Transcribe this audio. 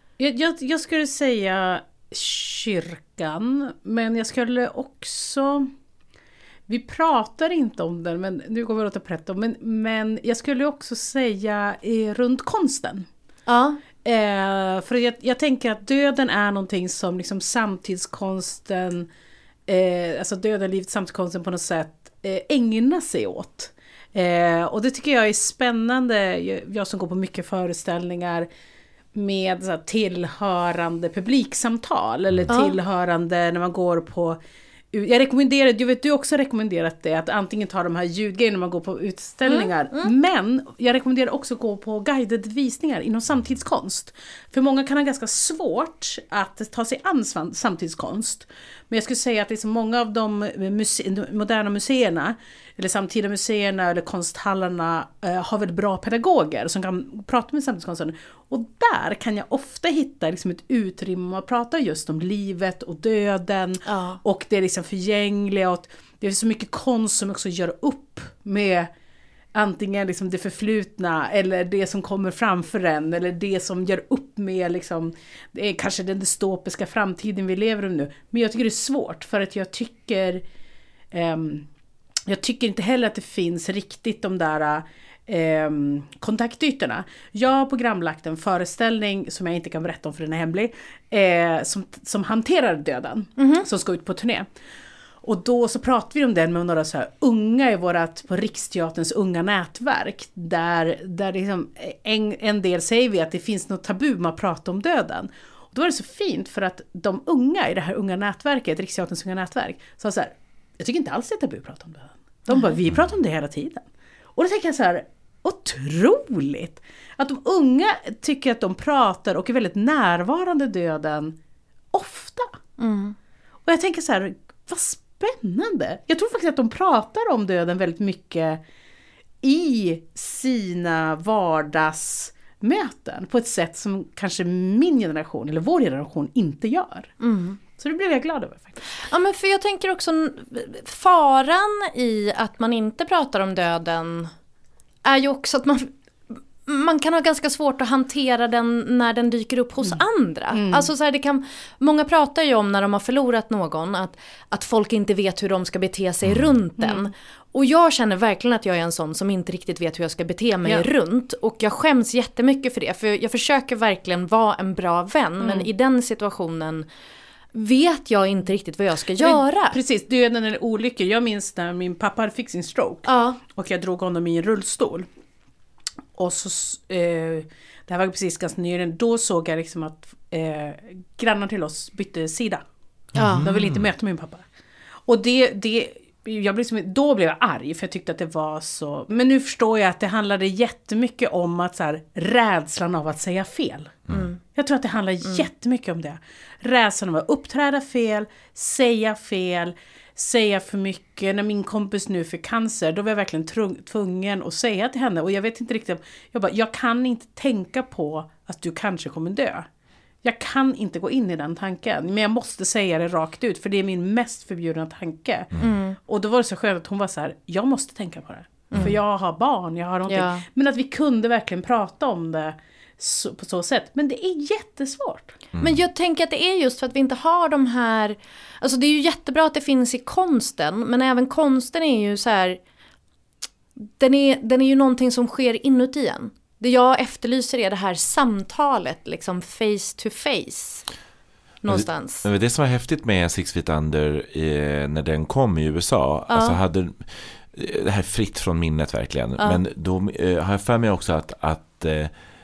Jag, jag, jag skulle säga kyrkan, men jag skulle också... Vi pratar inte om den, men nu går vi åt pretto, men, men jag skulle också säga eh, runt konsten. Ja. Eh, för jag, jag tänker att döden är någonting som liksom samtidskonsten, eh, alltså döden, livet, samtidskonsten på något sätt eh, ägnar sig åt. Eh, och det tycker jag är spännande, jag, som går på mycket föreställningar med så här, tillhörande publiksamtal eller Ja. tillhörande när man går på jag rekommenderar, jag vet du har också rekommenderat det, att antingen ta de här ljudgrejerna när man går på utställningar. Men jag rekommenderar också att gå på guided visningar inom samtidskonst. För många kan ha ganska svårt att ta sig an samtidskonst. Men jag skulle säga att liksom många av de muse- de moderna museerna, eller samtida museerna eller konsthallarna eh, har väldigt bra pedagoger som kan prata med samtidskonsten. Och där kan jag ofta hitta liksom ett utrymme att prata just om livet och döden. Ja. Och det är liksom förgängliga och det är så mycket konst som också gör upp med antingen liksom det förflutna eller det som kommer framför en eller det som gör upp med liksom, det är kanske den dystopiska framtiden vi lever i nu. Men jag tycker det är svårt för att jag tycker ehm, jag tycker inte heller att det finns riktigt de där ehm, kontaktytorna. Jag har programlagt en föreställning som jag inte kan berätta om för den är hemlig. Eh, som, som hanterar döden. Som ska ut på turné. Och då så pratar vi om den med några så här unga i vårat, på Riksteaterns unga nätverk. Där, där liksom en, en del säger vi att det finns något tabu med att prata om döden. Och då är det så fint för att de unga i det här unga nätverket, Riksteaterns unga nätverk, sa så här, jag tycker inte alls det är tabu att prata om döden. De bara, vi pratar om det hela tiden. Och då tänker jag så här, otroligt! Att de unga tycker att de pratar och är väldigt närvarande döden ofta. Och jag tänker så här, vad spännande! Jag tror faktiskt att de pratar om döden väldigt mycket i sina vardagsmöten på ett sätt som kanske min generation, eller vår generation, inte gör. Så det blev jag glad över faktiskt. Ja men för jag tänker också faran i att man inte pratar om döden är ju också att man man kan ha ganska svårt att hantera den när den dyker upp hos andra. Alltså så här, det kan, många pratar ju om när de har förlorat någon att, att folk inte vet hur de ska bete sig runt den. Och jag känner verkligen att jag är en sån som inte riktigt vet hur jag ska bete mig Ja. runt. Och jag skäms jättemycket för det. För jag försöker verkligen vara en bra vän. Men i den situationen vet jag inte riktigt vad jag ska göra. Precis, döden eller olyckor. Jag minns när min pappa fick sin stroke. Ja. Och jag drog honom i en rullstol. Och så, eh, det här var precis ganska nyligen, då såg jag liksom att eh, grannar till oss bytte sida. Ja. De ville inte möta min pappa. Och det, det, jag blev som, då blev jag arg för jag tyckte att det var så... Men nu förstår jag att det handlade jättemycket om att så här, rädslan av att säga fel. Jag tror att det handlar jättemycket om det. Rädslan av att uppträda fel, säga fel, säga för mycket. När min kompis nu fick cancer, då var jag verkligen tvungen att säga till henne. Och jag vet inte riktigt, jag bara, jag kan inte tänka på att du kanske kommer dö. Jag kan inte gå in i den tanken, men jag måste säga det rakt ut, för det är min mest förbjudna tanke. Och då var det så skönt att hon var så här, jag måste tänka på det. För jag har barn, jag har någonting. Ja. Men att vi kunde verkligen prata om det så, på så sätt. Men det är jättesvårt. Men jag tänker att det är just för att vi inte har de här... Alltså det är ju jättebra att det finns i konsten, men även konsten är ju så här... Den är, den är ju någonting som sker inuti en. Det jag efterlyser är det här samtalet, liksom face to face. Någonstans. Men det som var häftigt med Six Feet Under eh, när den kom i USA, alltså hade eh, det här är fritt från minnet verkligen, men då eh, har jag för mig också att, att eh,